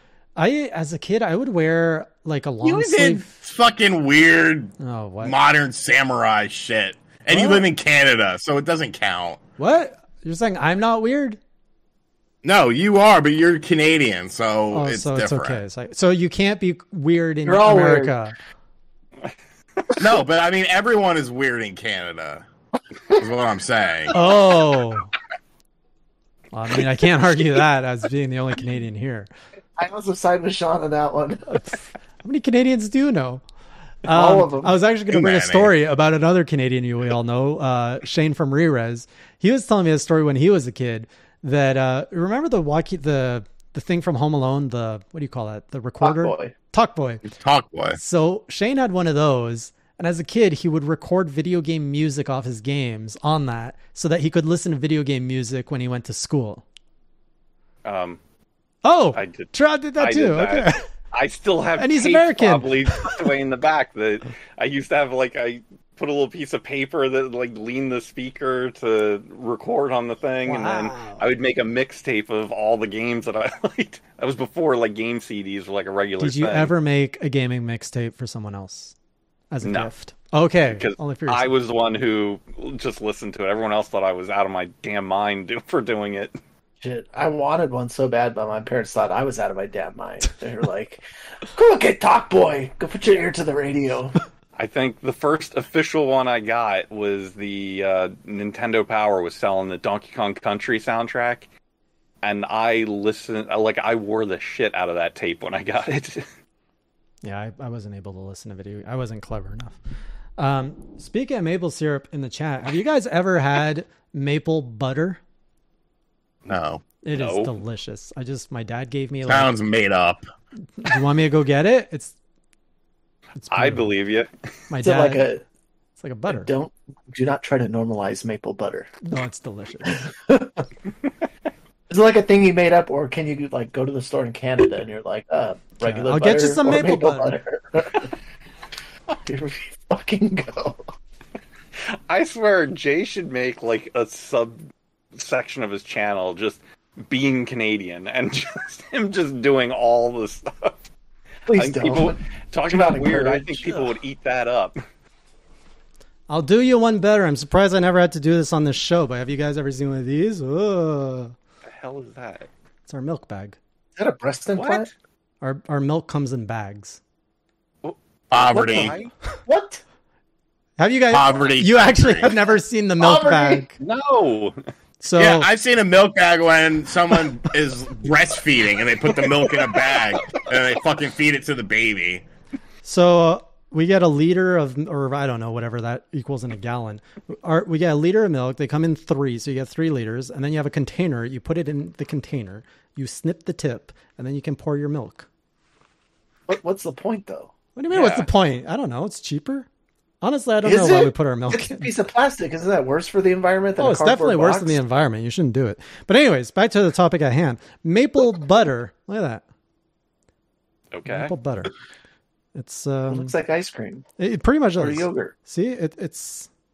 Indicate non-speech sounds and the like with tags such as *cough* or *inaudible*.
I, as a kid, I would wear like a long You did sleeve. fucking weird Oh, what? modern samurai shit, and you What? live in Canada, so it doesn't count. What? You're saying I'm not weird? No, you are, but you're Canadian, so Oh, it's so different. it's okay. It's like- so you can't be weird in You're all America. No, but I mean, everyone is weird in Canada. Is what I'm saying. Oh. *laughs* Well, I mean, I can't argue that as being the only Canadian here. I also side with Sean on that one. *laughs* How many Canadians do you know? Um, All of 'em. I was actually going to Too bring a many. story about another Canadian you we all know, uh, Shane from Rerez. He was telling me a story when he was a kid that uh, remember the walkie the the thing from Home Alone, the what do you call that? The recorder, Boy. Talk boy. Talk boy. So Shane had one of those, and as a kid, he would record video game music off his games on that so that he could listen to video game music when he went to school. Um, Oh, I did. Trad did that I too. did that. Okay. I still have And he's tape American. probably way in the back that I used to have like I put a little piece of paper that like leaned the speaker to record on the thing and Wow. then I would make a mixtape of all the games that I *laughs* liked. That was before like game CDs were like a regular Did you thing. ever make a gaming mixtape for someone else as a No. gift? Okay, because only for I yourself. was the one who just listened to it. Everyone else thought I was out of my damn mind *laughs* do- for doing it. Shit, I wanted one so bad, but my parents thought I was out of my damn mind. They were like, "Go get Talk Boy. Go put your ear to *laughs* the radio." I think the first official one I got was the uh, Nintendo Power was selling the Donkey Kong Country soundtrack, and I listened like I wore the shit out of that tape when I got it. *laughs* Yeah, I, I wasn't able to listen to video. I wasn't clever enough. Um, speaking of maple syrup in the chat, have you guys ever had maple butter? No, It is No. delicious. I just my dad gave me. Like, sounds made up. Do you want me to go get it? It's. it's I Hmm. brutal. believe you. my Is it dad. like a it's like a butter. don't do not try to normalize maple butter? No, it's delicious. Is it like a thing you made up, or can you like go to the store in Canada and you're like, uh, regular? I'll get you butter some or maple butter. butter? *laughs* Here we fucking go. I swear, Jay should make like a subsection of his channel just being Canadian and *laughs* just him just doing all the stuff. I Please think don't. people talking Not about weird. I encouraged. think people would eat that up. I'll do you one better. I'm surprised I never had to do this on this show, but have you guys ever seen one of these? Ugh. The hell is that? It's our milk bag. Is that a breast implant? What? Our our milk comes in bags. Poverty. What? What? Have you guys? Poverty You actually country. have never seen the milk Poverty. bag. No. *laughs* So Yeah, I've seen a milk bag when someone is breastfeeding and they put the milk in a bag and they fucking feed it to the baby. so uh, we get a liter of, or I don't know, whatever that equals in a gallon. Our, we get a liter of milk. They come in three, so you get three liters, and then you have a container. You put it in the container. You snip the tip, and then you can pour your milk. What, what's the point, though? What do you mean? What's the Yeah. point? I don't know. It's cheaper. Honestly, I don't know Is why it? we put our milk *laughs* It's a in. piece of plastic. Isn't that worse for the environment than Oh, a it's definitely cardboard worse than box? the environment. You shouldn't do it. But anyways, back to the topic at hand. Maple butter. Look at that. Okay. Maple butter. It's um, It looks like ice cream it, it pretty much or looks. yogurt. See, it it's